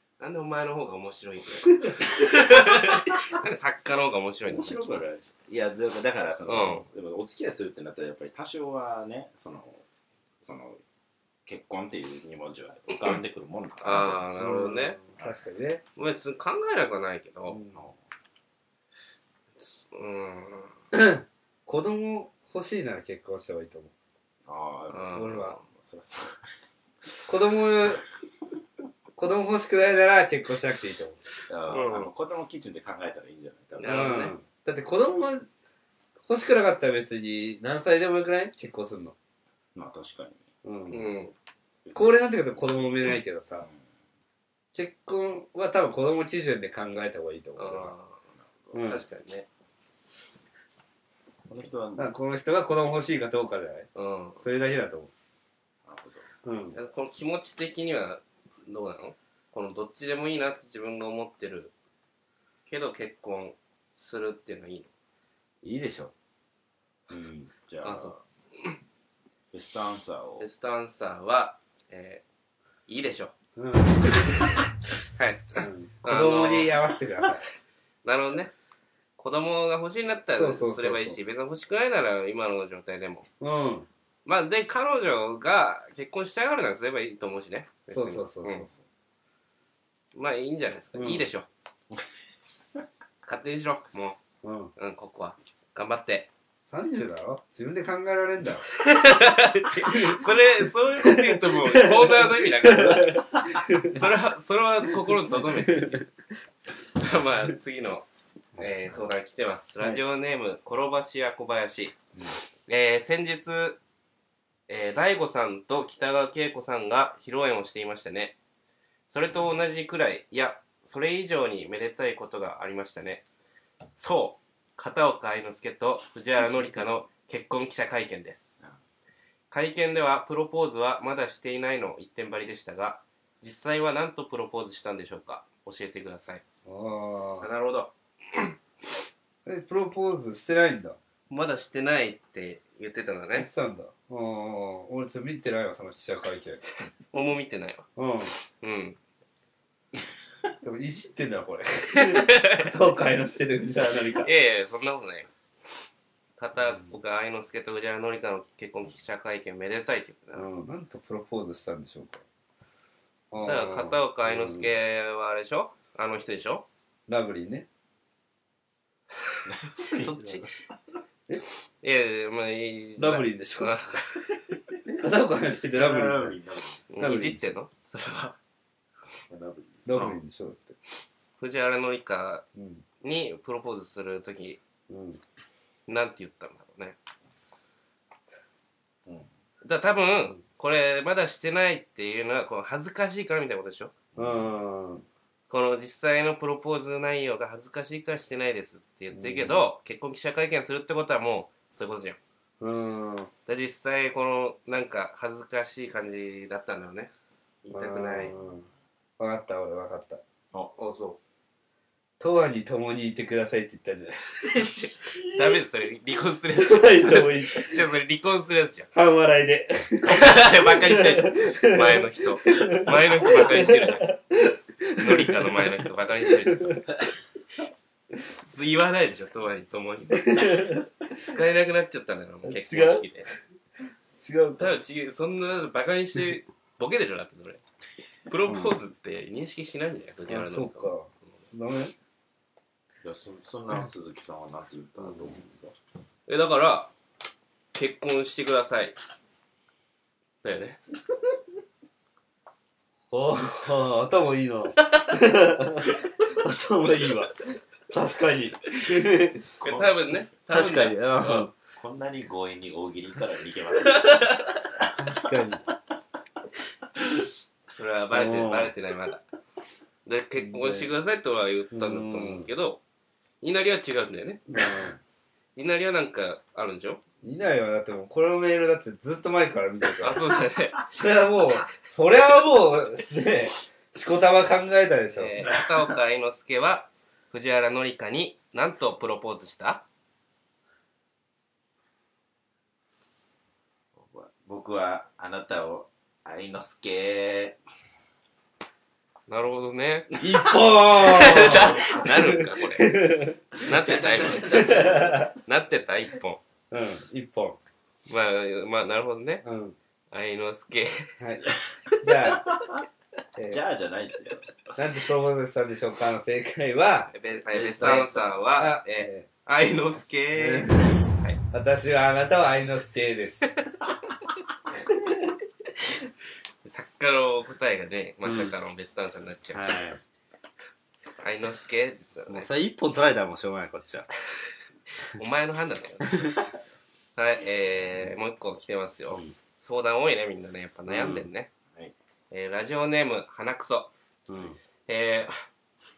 たなんでお前の方が面白いんだよなんで作家の方が面白いん面だよ白くはないいやだからだからその、でもお付き合いするってなったらやっぱり多少はねそのその結婚っていう二文字は浮かんでくるものかなああたなるほどねうん確かにね、別に考えなくはないけうどんうん 子供欲しいなら結婚した方がいいと思うああうん俺はそりゃそう子供子供欲しくないなら結婚しなくていいと思うあうんあの子供基準で考えたらいいんじゃないかなるほどねうん、だって子供欲しくなかったら別に何歳でもよくない結婚するのまあ確かにうんうん高齢になってくると子供産めないけどうんさ結婚は多分子供基準で考えた方がいいと思うあうあん確かにねこの人だはかなるらこの人が子供欲しいかどうかじゃないうんそれだけだと思ほどううんこの気持ち的にはどうなのこのどっちでもいいなって自分が思ってるけど結婚するっていうのはいいのいいでしょうんじゃあそあベストアンサーをベストアンサーは、えー、いいでしょ うん、はい子供に合わせてくだ さなるほどね子供が欲しいんだったそうらそうそうそうすればいいし別に欲しくないなら今の状態でもいうんまあで彼女が結婚したがるならすればいいと思うしね別にそうそうそうそんう、まあいいんじゃないですか、うんいいでしょ勝手にしろもうん、ううんここは頑張って30だろ自分で考えられんだろ それ、そういうこと言うともう、コーナーの意味なくなる。それは、それは心に留めて。まあ、次の、えー相談来てます。ラジオネーム、転ばし屋小林。えー先日、えー、大悟さんと北川景子さんが披露宴をしていましたね。それと同じくらい、いや、それ以上にめでたいことがありましたね。そう、片岡愛之助と藤原紀香の結婚記者会見です。会見ではプロポーズはまだしていないの一点張りでしたが実際は何とプロポーズしたんでしょうか教えてください ああなるほどえプロポーズしてないんだまだしてないって言ってたんだ言ねってたんだうんうん俺ちょっと見てないわその記者会見俺も見てないわうんうんでもいじってんだよ これ片岡愛之助で藤原何かいやいやそんなことないよ片岡愛之助と藤原紀香の結婚記者会見めでたいって言ってたなうん、なんとプロポーズしたんでしょうかだから片岡愛之助うんはあれでしょあの人でしょラブリーねそっ ちえいやいやまあいいラブリーでしょあ片岡愛之助ってラブリーラだブよリーラブいリーじってんのそれはラブリーラブリーでしょだって藤原紀香うんにプロポーズするときうんなんて言ったんだろうねうんだから多分これまだしてないっていうのはこう恥ずかしいからみたいなことでしょうんこの実際のプロポーズ内容が恥ずかしいからしてないですって言ってるけど、結婚記者会見するってことはもうそういうことじゃんうんで実際このなんか恥ずかしい感じだったんだよね言いたくない分かった俺分かったあそうとわに共にいてくださいって言ったんじゃな いダメです、それ。離婚するやつ。とわに共に、じゃあそれ離婚するやつじゃん。 半笑いで。 バカにしてるじゃん。前の人。前の人バカにしてるじゃん。ノリカの前の人バカにしてるじゃんそれ。言わないでしょ、とわに共に。使えなくなっちゃったんだから、もう結婚式で。違う多分違う、そんなバカにしてる、ボケでしょ、だってそれ。プロポーズって認識しないんじゃない藤あ、原そのうか。ダメいやそそんな鈴木さんはなんて言ったらと思うんですかえ、だから、結婚してください。だよね。おー、頭いいな。 頭いいわ。確かに。え多分ね。多分ね確かに。うんうんこんなに強引に大喜利から逃げます確かに。それはバレてうるんバレてないまだで結婚してくださいとは言ったんだと思うけど稲荷は違うんだよね稲荷はなんかあるんでしょいないよ。だってもう、このメールだってずっと前から見てるかあら。そうだね、 それはもう、それはもう、ね、しこたま考えたでしょ。えー、片岡愛之助は藤原紀香になんとプロポーズした 僕はあなたを愛之助なるほどね一本 なるんかこれ なってた今 なってた一本うん、一本。まあまあなるほどねうん。愛之助はい。じゃあ、えじゃあじゃないですよー、なんでプロポーズしたんでしょうかの正解は、ベベストアンサーはあ、ええー、愛之助え ー私はあなたを愛之助です。作家の答えがね、まさかのベストアンサーになっちゃう。愛之助ですよね。それ一本取られたらもうしょうがない、こっちは。お前の判断だよ。はい、えー、もう一個来てますよ。相談多いね、みんなね。やっぱ悩んでんね。うんはいえー、ラジオネーム、花くそ。うん。えー